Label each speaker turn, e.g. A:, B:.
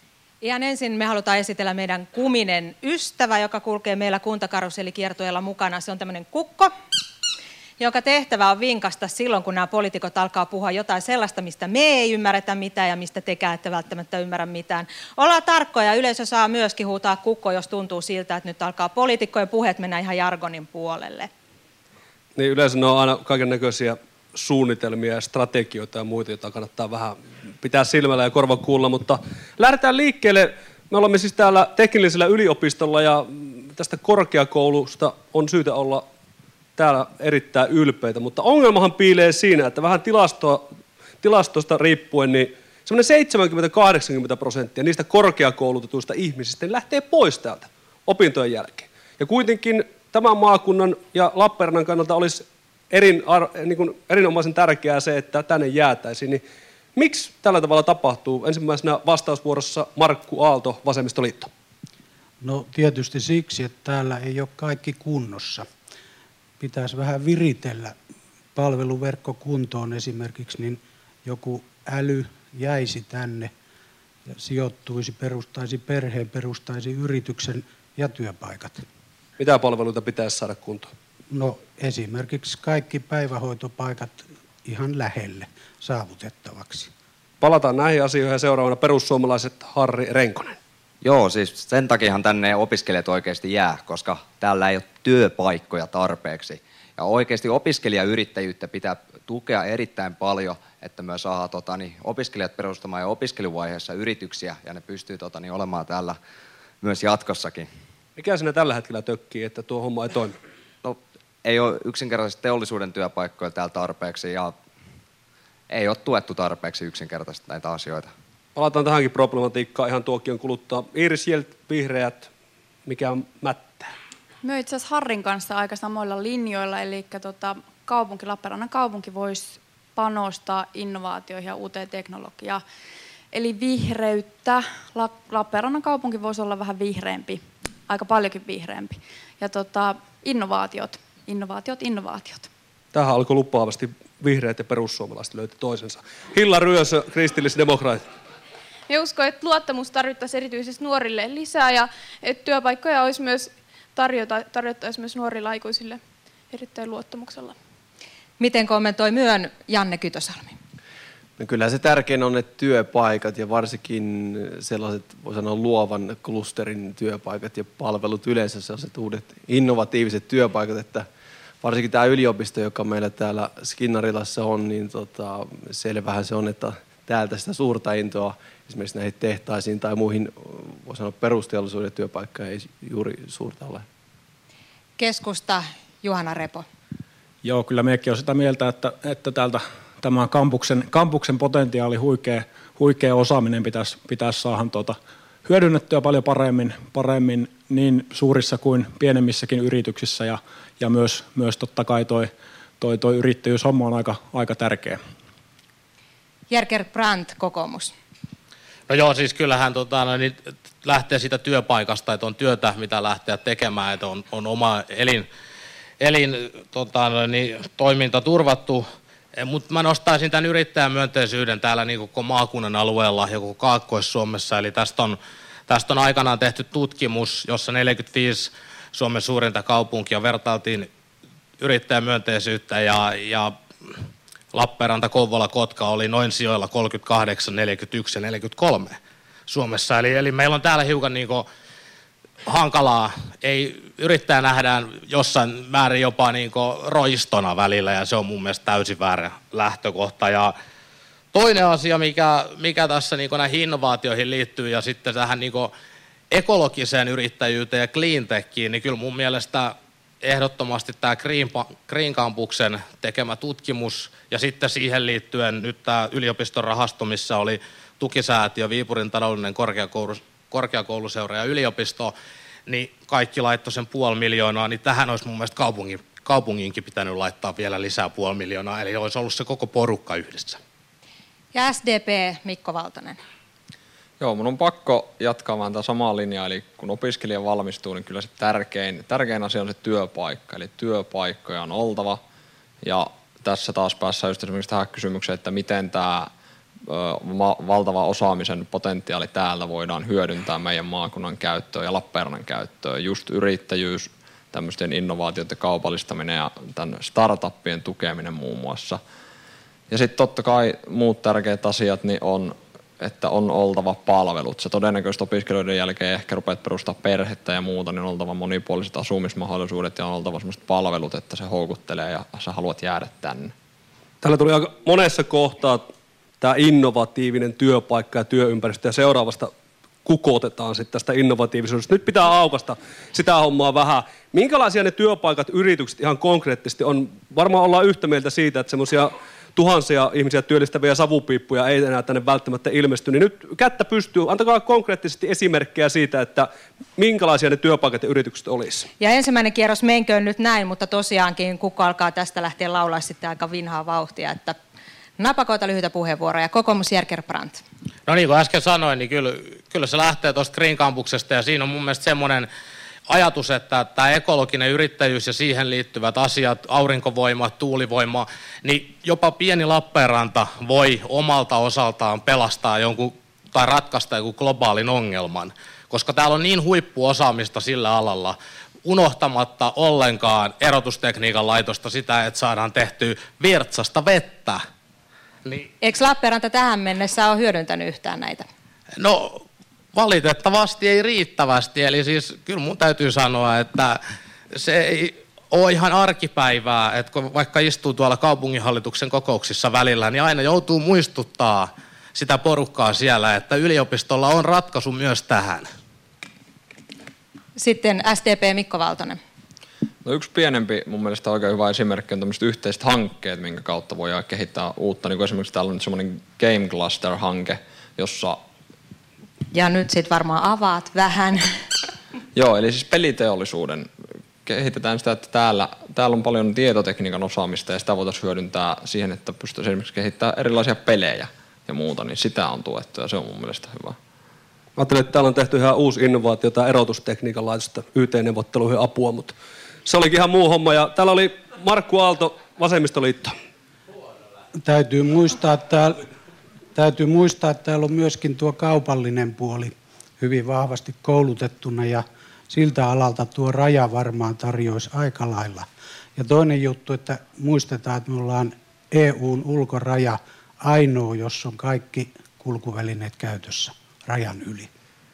A: Ihan ensin me halutaan esitellä meidän kuminen ystävä, joka kulkee meillä kuntakarussellikiertueella mukana. Se on tämmöinen kukko, jonka tehtävä on vinkasta silloin, kun nämä poliitikot alkaa puhua jotain sellaista, mistä me ei ymmärretä mitään ja mistä tekään ette välttämättä ymmärrä mitään. Ollaan tarkkoja, yleisö saa myöskin huutaa kukko, jos tuntuu siltä, että nyt alkaa poliitikkojen puheet mennä ihan jargonin puolelle.
B: Niin yleensä ne on aina kaiken näköisiä suunnitelmia ja strategioita ja muita, joita kannattaa vähän pitää silmällä ja korva kuulla, mutta lähdetään liikkeelle. Me olemme siis täällä teknillisellä yliopistolla ja tästä korkeakoulusta on syytä olla täällä erittäin ylpeitä, mutta ongelmahan piilee siinä, että vähän tilastoa, tilastosta riippuen, niin semmoinen 70-80 prosenttia niistä korkeakoulutetuista ihmisistä niin lähtee pois täältä opintojen jälkeen. Ja kuitenkin tämän maakunnan ja Lappeenrannan kannalta olisi erin, niin kuin erinomaisen tärkeää se, että tänne jäätäisiin. Niin miksi tällä tavalla tapahtuu? Ensimmäisenä vastausvuorossa Markku Aalto, Vasemmistoliitto.
C: No tietysti siksi, että täällä ei ole kaikki kunnossa – pitäisi vähän viritellä palveluverkko kuntoon esimerkiksi, niin joku äly jäisi tänne ja sijoittuisi, perustaisi perheen, perustaisi yrityksen ja työpaikat.
B: Mitä palveluita pitäisi saada kuntoon?
C: No esimerkiksi kaikki päivähoitopaikat ihan lähelle saavutettavaksi.
B: Palataan näihin asioihin ja seuraavana perussuomalaiset Harri Renkonen.
D: Joo, siis sen takiahan tänne opiskelijat oikeasti jää, koska täällä ei ole työpaikkoja tarpeeksi. Ja oikeasti opiskelijayrittäjyyttä pitää tukea erittäin paljon, että myös saa tota, niin, opiskelijat perustamaan jo opiskeluvaiheessa yrityksiä ja ne pystyy tota, niin, olemaan täällä myös jatkossakin.
B: Mikä sinä tällä hetkellä tökkii, että tuo homma ei toimi?
D: Ei ole yksinkertaisesti teollisuuden työpaikkoja täällä tarpeeksi ja ei ole tuettu tarpeeksi yksinkertaisesti näitä asioita.
B: Palataan tähänkin problematiikkaan ihan tuokion kuluttaa. Iiris Jelt, vihreät, mikä on mättää?
E: Me itse asiassa Harrin kanssa aika samoilla linjoilla, eli tota, kaupunki, Lappeenrannan kaupunki voisi panostaa innovaatioihin ja uuteen teknologiaan. Eli vihreyttä. Lappeenrannan kaupunki voisi olla vähän vihreämpi, aika paljonkin vihreämpi. Ja tota, innovaatiot, innovaatiot, innovaatiot.
B: Tähän alkoi lupaavasti vihreät ja perussuomalaiset löyti toisensa. Hilla Ryösö, kristillisdemokraatit.
F: Me uskon, että luottamus tarvittaisiin erityisesti nuorille lisää ja että työpaikkoja olisi myös tarjota, tarjottaisiin myös nuorille aikuisille erittäin luottamuksella.
A: Miten kommentoi myön Janne Kytösalmi?
G: No kyllä se tärkein on ne työpaikat ja varsinkin sellaiset, voi sanoa luovan klusterin työpaikat ja palvelut yleensä, sellaiset uudet innovatiiviset työpaikat, että varsinkin tämä yliopisto, joka meillä täällä Skinnarilassa on, niin tota, selvähän se on, että täältä sitä suurta intoa esimerkiksi näihin tehtaisiin tai muihin, voi sanoa perusteollisuuden työpaikkoja ei juuri suurta ole.
A: Keskusta, Juhana Repo.
H: Joo, kyllä mekin on sitä mieltä, että, että täältä tämä kampuksen, kampuksen potentiaali, huikea, huikea osaaminen pitäisi, pitäisi saada tuota, hyödynnettyä paljon paremmin, paremmin niin suurissa kuin pienemmissäkin yrityksissä ja, ja myös, myös totta kai toi, toi, toi yrittäjyyshomma on aika, aika tärkeä.
A: Jerker Brandt, kokoomus.
I: No joo, siis kyllähän tota, no, niin lähtee siitä työpaikasta, että on työtä, mitä lähteä tekemään, että on, on oma elin, elin tota, no, niin, toiminta turvattu. Eh, Mutta mä nostaisin tämän yrittäjän myönteisyyden täällä niin koko maakunnan alueella ja koko Kaakkois-Suomessa. Eli tästä on, tästä on aikanaan tehty tutkimus, jossa 45 Suomen suurinta kaupunkia vertailtiin yrittäjämyönteisyyttä ja, ja Lappeenranta, Kouvola, Kotka oli noin sijoilla 38, 41 ja 43 Suomessa. Eli, eli meillä on täällä hiukan niin hankalaa. Ei yrittää nähdään jossain määrin jopa niin roistona välillä ja se on mun mielestä täysin väärä lähtökohta. Ja toinen asia, mikä, mikä tässä niin näihin innovaatioihin liittyy ja sitten tähän niin ekologiseen yrittäjyyteen ja cleantechiin, niin kyllä mun mielestä ehdottomasti tämä Green, Green Campuksen tekemä tutkimus ja sitten siihen liittyen nyt tämä yliopiston rahasto, missä oli tukisäätiö, Viipurin taloudellinen korkeakoulu, korkeakouluseura ja yliopisto, niin kaikki laittoi sen puoli miljoonaa, niin tähän olisi mun mielestä kaupungin, kaupunginkin pitänyt laittaa vielä lisää puoli miljoonaa, eli olisi ollut se koko porukka yhdessä.
A: Ja SDP Mikko Valtonen.
J: Joo, mun on pakko jatkaa vaan tätä samaa linjaa, eli kun opiskelija valmistuu, niin kyllä se tärkein, tärkein asia on se työpaikka, eli työpaikkoja on oltava, ja tässä taas päässä just esimerkiksi tähän kysymykseen, että miten tämä valtava osaamisen potentiaali täällä voidaan hyödyntää meidän maakunnan käyttöön ja Lappeenrannan käyttöön. Just yrittäjyys, tämmöisten innovaatioiden kaupallistaminen ja tämän startuppien tukeminen muun muassa. Ja sitten totta kai muut tärkeät asiat niin on, että on oltava palvelut. Se todennäköisesti opiskelijoiden jälkeen ehkä rupeat perustaa perhettä ja muuta, niin on oltava monipuoliset asumismahdollisuudet ja on oltava sellaiset palvelut, että se houkuttelee ja sä haluat jäädä tänne.
B: Täällä tuli aika monessa kohtaa tämä innovatiivinen työpaikka ja työympäristö ja seuraavasta kukotetaan sitten tästä innovatiivisuudesta. Nyt pitää aukasta sitä hommaa vähän. Minkälaisia ne työpaikat, yritykset ihan konkreettisesti on? Varmaan ollaan yhtä mieltä siitä, että semmoisia tuhansia ihmisiä työllistäviä savupiippuja ei enää tänne välttämättä ilmesty. Niin nyt kättä pystyy, antakaa konkreettisesti esimerkkejä siitä, että minkälaisia ne työpaikat ja yritykset olisi.
A: Ja ensimmäinen kierros menköön nyt näin, mutta tosiaankin kukko alkaa tästä lähteä laulaa sitten aika vinhaa vauhtia, että napakoita lyhyitä puheenvuoroja. Kokoomus Jerker Brandt.
I: No niin kuin äsken sanoin, niin kyllä, kyllä se lähtee tuosta Green Campuksesta ja siinä on mun mielestä semmoinen ajatus, että tämä ekologinen yrittäjyys ja siihen liittyvät asiat, aurinkovoima, tuulivoima, niin jopa pieni Lappeenranta voi omalta osaltaan pelastaa jonkun tai ratkaista jonkun globaalin ongelman, koska täällä on niin huippuosaamista sillä alalla, unohtamatta ollenkaan erotustekniikan laitosta sitä, että saadaan tehtyä virtsasta vettä.
A: Niin. Eikö Lappeenranta tähän mennessä ole hyödyntänyt yhtään näitä?
I: No valitettavasti ei riittävästi. Eli siis kyllä mun täytyy sanoa, että se ei ole ihan arkipäivää, että kun vaikka istuu tuolla kaupunginhallituksen kokouksissa välillä, niin aina joutuu muistuttaa sitä porukkaa siellä, että yliopistolla on ratkaisu myös tähän.
A: Sitten SDP Mikko Valtonen.
J: No yksi pienempi mun mielestä oikein hyvä esimerkki on tämmöiset yhteiset hankkeet, minkä kautta voidaan kehittää uutta. Niin kuin esimerkiksi täällä on nyt semmoinen Game Cluster-hanke, jossa
A: ja nyt sitten varmaan avaat vähän.
J: Joo, eli siis peliteollisuuden kehitetään sitä, että täällä, täällä on paljon tietotekniikan osaamista ja sitä voitaisiin hyödyntää siihen, että pystyisi esimerkiksi kehittämään erilaisia pelejä ja muuta, niin sitä on tuettu ja se on mun mielestä hyvä.
B: Mä ajattelin, että täällä on tehty ihan uusi innovaatio, tämä erotustekniikan laitosta YT-neuvotteluihin apua, mutta se olikin ihan muu homma. Ja täällä oli Markku Aalto, Vasemmistoliitto.
C: Täytyy muistaa, että Täytyy muistaa, että täällä on myöskin tuo kaupallinen puoli hyvin vahvasti koulutettuna ja siltä alalta tuo raja varmaan tarjoisi aika lailla. Ja toinen juttu, että muistetaan, että me ollaan EUn ulkoraja ainoa, jossa on kaikki kulkuvälineet käytössä rajan yli.